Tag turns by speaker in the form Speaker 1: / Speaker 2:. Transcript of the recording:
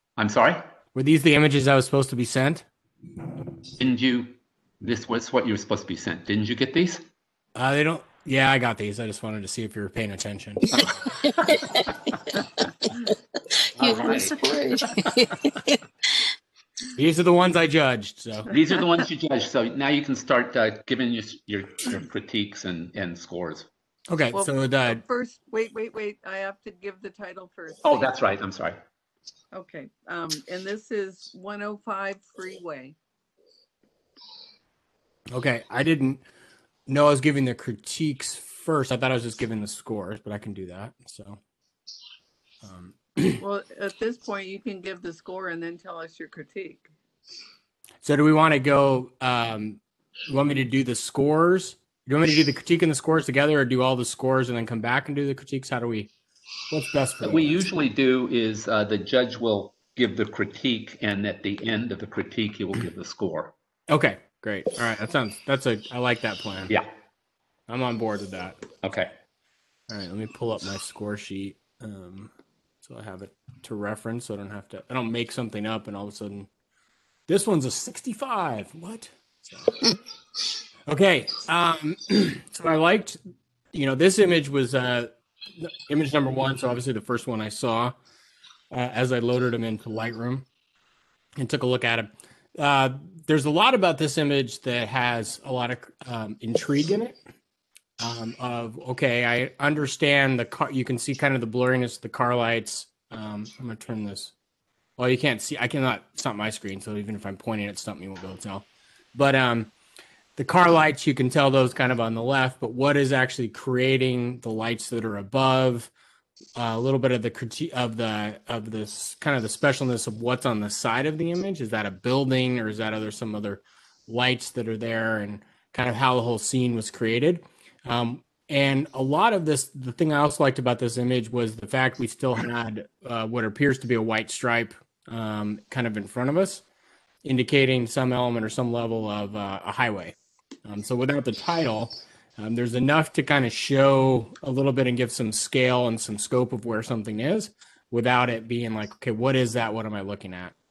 Speaker 1: I'm sorry,
Speaker 2: Were these the images I was supposed to be sent?
Speaker 1: didn't you? This was what you were supposed to be sent. Didn't you get these?
Speaker 2: Uh, they don't. Yeah, I got these. I just wanted to see if you were paying attention.
Speaker 3: You
Speaker 1: All
Speaker 3: were
Speaker 1: right.
Speaker 3: surprised.
Speaker 2: These are the ones I judged. So
Speaker 1: These are the ones you judged. So now you can start uh, giving your, your your critiques and and scores.
Speaker 2: okay,
Speaker 4: Well,
Speaker 2: so the
Speaker 4: First, wait, wait, wait. I have to give the title first.
Speaker 1: Oh, that's right. I'm sorry.
Speaker 4: Okay, um, and this is 105 Freeway.
Speaker 2: okay, I didn't know I was giving the critiques first. I thought I was just giving the scores, but I can do that. So, um,
Speaker 4: Well, at this point, you can give the score and then tell us your critique.
Speaker 2: so do we want to go? Um, you want me to do the scores? You want me to do the critique and the scores together, or do all the scores and then come back and do the critiques? How do we? What's best for
Speaker 1: What
Speaker 2: you?
Speaker 1: we usually do is uh, the judge will give the critique, and at the end of the critique, he will give the score.
Speaker 2: Okay, great. All right, that sounds. That's a. I like that plan.
Speaker 1: Yeah.
Speaker 2: I'm on board with that.
Speaker 1: Okay.
Speaker 2: All right, let me pull up my score sheet. Um, so I have it to reference. So I don't have to. I don't make something up and all of a sudden, this one's a 65. What? So, okay. Um, so I liked. You know, this image was uh, image number one. So obviously the first one I saw uh, as I loaded them into Lightroom and took a look at it. Uh, there's a lot about this image that has a lot of um, intrigue in it um, of okay, I understand the car. You can see kind of the blurriness of the car lights. Um, I'm gonna turn this. Well, you can't see. I cannot. It's not my screen, so even if I'm pointing at something, you won't be able to tell. But um, the car lights, you can tell those kind of on the left. But what is actually creating the lights that are above? Uh, a little bit of the critique of the of this kind of the specialness of what's on the side of the image. Is that a building or is that other some other lights that are there and kind of how the whole scene was created? Um, and a lot of this, the thing I also liked about this image was the fact we still had uh, what appears to be a white stripe um, kind of in front of us, indicating some element or some level of uh, a highway. Um, so without the title, um, there's enough to kind of show a little bit and give some scale and some scope of where something is without it being like, okay, what is that? What am I looking at?